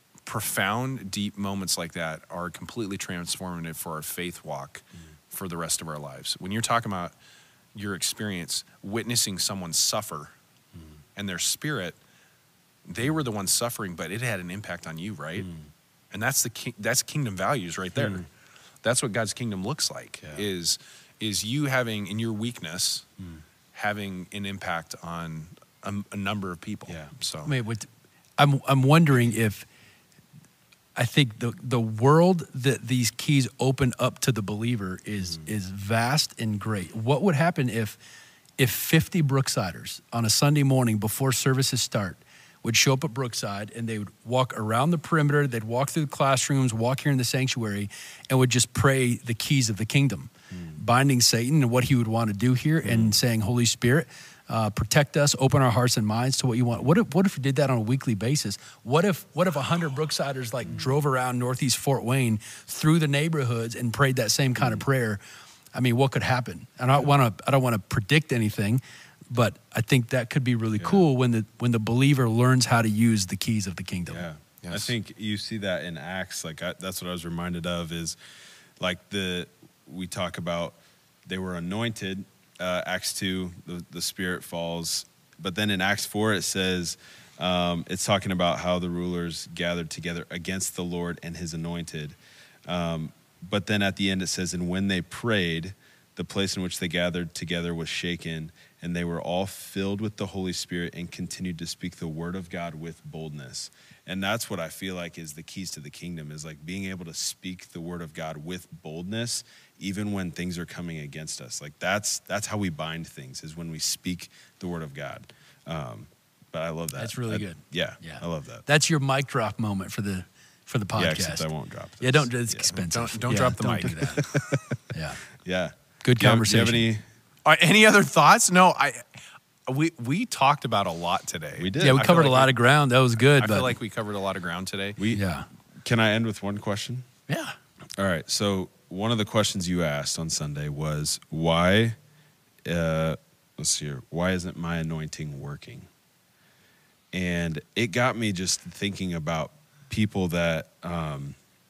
profound, deep moments like that are completely transformative for our faith walk for the rest of our lives. When you're talking about your experience witnessing someone suffer and their spirit, they were the ones suffering, but it had an impact on you, right? Hmm. And that's the ki- that's kingdom values right there. Hmm. That's what God's kingdom looks like. Yeah. Is is you having in your weakness hmm. having an impact on a, a number of people. Yeah. So I mean, what, I'm I'm wondering if I think the the world that these keys open up to the believer is mm. is vast and great. What would happen if if 50 Brooksiders on a Sunday morning before services start would show up at Brookside and they would walk around the perimeter, they'd walk through the classrooms, walk here in the sanctuary, and would just pray the keys of the kingdom, mm. binding Satan and what he would want to do here, and mm. saying, Holy Spirit, uh, protect us, open our hearts and minds to what you want. What if, what if you did that on a weekly basis? What if what if hundred Brooksiders like drove around Northeast Fort Wayne through the neighborhoods and prayed that same kind of prayer? I mean, what could happen? I don't want to I don't want to predict anything, but I think that could be really cool when the when the believer learns how to use the keys of the kingdom. Yeah. I think you see that in Acts. Like I, that's what I was reminded of is like the we talk about they were anointed. Uh, Acts two, the the Spirit falls, but then in Acts four it says um, it's talking about how the rulers gathered together against the Lord and His anointed. Um, but then at the end it says, and when they prayed, the place in which they gathered together was shaken, and they were all filled with the Holy Spirit and continued to speak the word of God with boldness. And that's what I feel like is the keys to the kingdom is like being able to speak the word of God with boldness even when things are coming against us. Like that's that's how we bind things is when we speak the word of God. Um, but I love that. That's really I- good. Yeah, Yeah. I love that. That's your mic drop moment for the for the podcast. Yeah, except I won't drop. Yeah, don't. It's expensive. Don't- don't Yeah, drop the don't mic. do that. yeah, Yeah. good Do you have- do conversation. you have any? Any other thoughts? No, I. We we talked about a lot today. We did. yeah, we I feel covered a lot we- of ground. That was good. I but feel like we covered a lot of ground today. We yeah, Can I end with one question? yeah. All right. So one of the questions you asked on Sunday was why. Uh, let's see here. Why isn't my anointing working? And it got me just thinking about people that um,